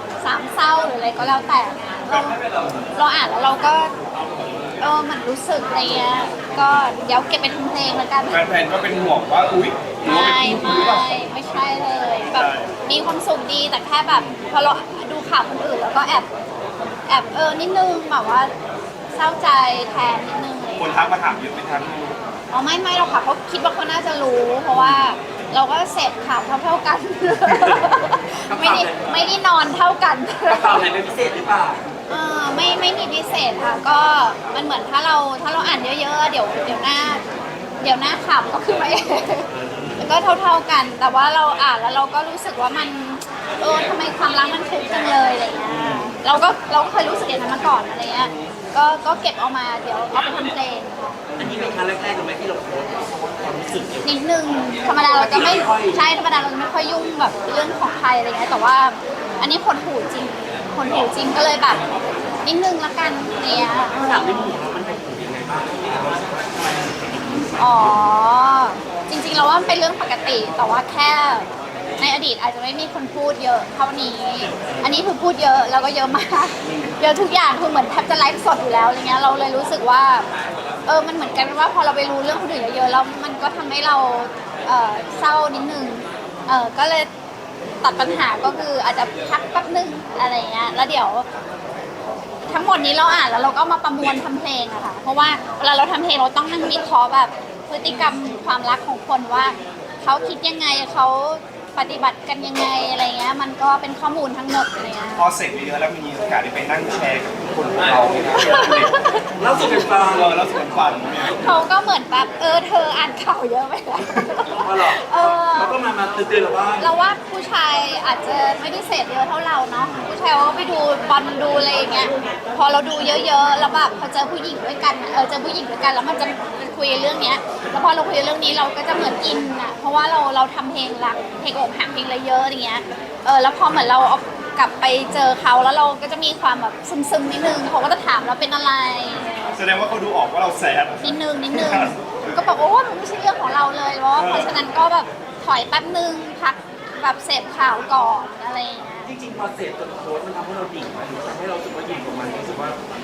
สามเศร้าหรืออะไรก็แล้วแต่เราเราอ่านแล้วเราก็เออมันรู้สึกอะไรเงี้ยก็เดี๋ยวเก็บไปทำเพลงแล้วกัน แฟนๆก็เป็นห่วงว่า อุ๊ยหรือว่าไม่เป็นไม่คู่หรือเปล่า ไม่ใช่เลยแบบใช่มีความสุขดีแต่แค่แบบพอเราดูข่าวคนอื่นแล้วก็แอบแอบเออนิดนึงแบบว่าเศร้าใจแทนนิดนึงเลยคนทักมาถามเยอะไหมทัน อ๋อไม่ไม่หรอกค่ะเขาคิดว่าเขาน่าจะรู้ เพราะว่า เราก็เสพข่าวเท่าเท่าๆกัน ไม่ได้ไม่ได้นอนเท่ากัน กระเป๋าไหนเป็นพิเศษหรือเปล่าเออไม่ไม่มีพิเศษค่ะ ก็มันเหมือนถ้าเราถ้าเราอ่านเยอะๆ เดี๋ยวเดี๋ยวหน้า เดี๋ยวหน้าข่าวมันก็ขึ้นมาเองแล้วก็เท่าๆกัน แต่ว่าเราอ่านแล้วเราก็รู้สึกว่ามันเออทำไมความรักมันทุกข์จังเลยอะไรเงี้ยเราก็เราก็เคยรู้สึกอย่างนั้นมาก่อนอะไรเงี้ยก็ก็เก็บเอามาเดี๋ยวเอาไปทำเพลง อันนี้เป็นครั้งแรกๆหรือไม่ที่เราโพสต์ความรู้สึกเกี่ยนิดนึงธรรมดาเราจะไม่ใช่ธรรมดาเราจะไม่ค่อยยุ่งแบบเรื่องของใครอะไรเงี้ยแต่ว่า อันนี้คนหูจริง คนหูจริงก็เลยแบบ นิดนึงละกันเนี่ยถามในมุมของเรามันเป็นผลยังไงบ้างอ๋อจริงๆเราว่ามันเป็นเรื่องปกติ แต่ว่าแค่ในอดีตอาจจะไม่มีคนพูดเยอะเท่านี้ อันนี้คือพูดเยอะแล้วก็เยอะมาก เยอะทุกอย่างคือเหมือนแทบจะไลฟ์สดอยู่แล้วอะไรเงี้ยเราเลยรู้สึกว่า เออมันเหมือนกันว่าพอเราไปรู้เรื่องคนอื่นเยอะๆแล้วมันก็ทำให้เราเออเศร้านิดนึงเออก็เลยตัดปัญหาก็คืออาจจะพักแป๊บนึงอะไรเงี้ยแล้วเดี๋ยว ทั้งหมดนี้เราอ่านแล้วเราก็มาประมวลทำเพลงอะค่ะ เพราะว่าเวลาเราทำเพลงเราต้องนั่งวิเคราะห์แบบพฤติกรรมความรักของคนว่าเขาคิดยังไงเขาปฏิบัติกันยังไงอะไรเงี้ย มันก็เป็นข้อมูลทั้งหมดอะไรเงี้ย พอเสร็จเยอะแล้วมีโอกาสได้ไปนั่งแชร์กับ คนของเราไหมครับเล่าสู่กันฟังเออแล้วส่วนฟังเนี่ย เขาก็เหมือนแบบเออเธออ่านข่าวเยอะไปแล้วว่าหรอ เออเขาก็มามาเตือนๆเราว่าเราว่าผู้ชายอาจจะไม่ได้เสพเยอะเท่าเราเนาะผู้ชายเขาก็ไปดูบอลดูอะไรอย่างเงี้ยพอเราดูเยอะๆแล้วแบบพอเจอผู้หญิงด้วยกันอะเออเจอผู้หญิงด้วยกันแล้วมันจะคุยเรื่องเนี้ยแล้วพอเราคุยเรื่องนี้เราก็จะเหมือนอินอะเพราะว่าเราเราทำเพลงรักเพลงอกหักเพลงอะไรเยอะอย่างเงี้ยเออแล้วพอเหมือนเราเอา กลับไปเจอเขาแล้วเราก็จะมีความแบบซึมๆนิดนึงเขาก็จะถามเราเป็นอะไร แสดงว่าเขาดูออกว่าเราแสบ นิดนึงนิดนึง ก็บอกโอ้มันไม่ใช่เรื่องของเราเลยเพราะว่าเพราะฉะนั้นก็แบบถอยแป๊บนึงพัก แบบเสพข่าวก่อนอะไรอย่างเงี้ย จริงๆพอเสร็จจนโพสต์มันทำให้เราดิ่งไหมหรือทำให้เรารู้สึกว่าดิ่งกับมันรู้สึกว่า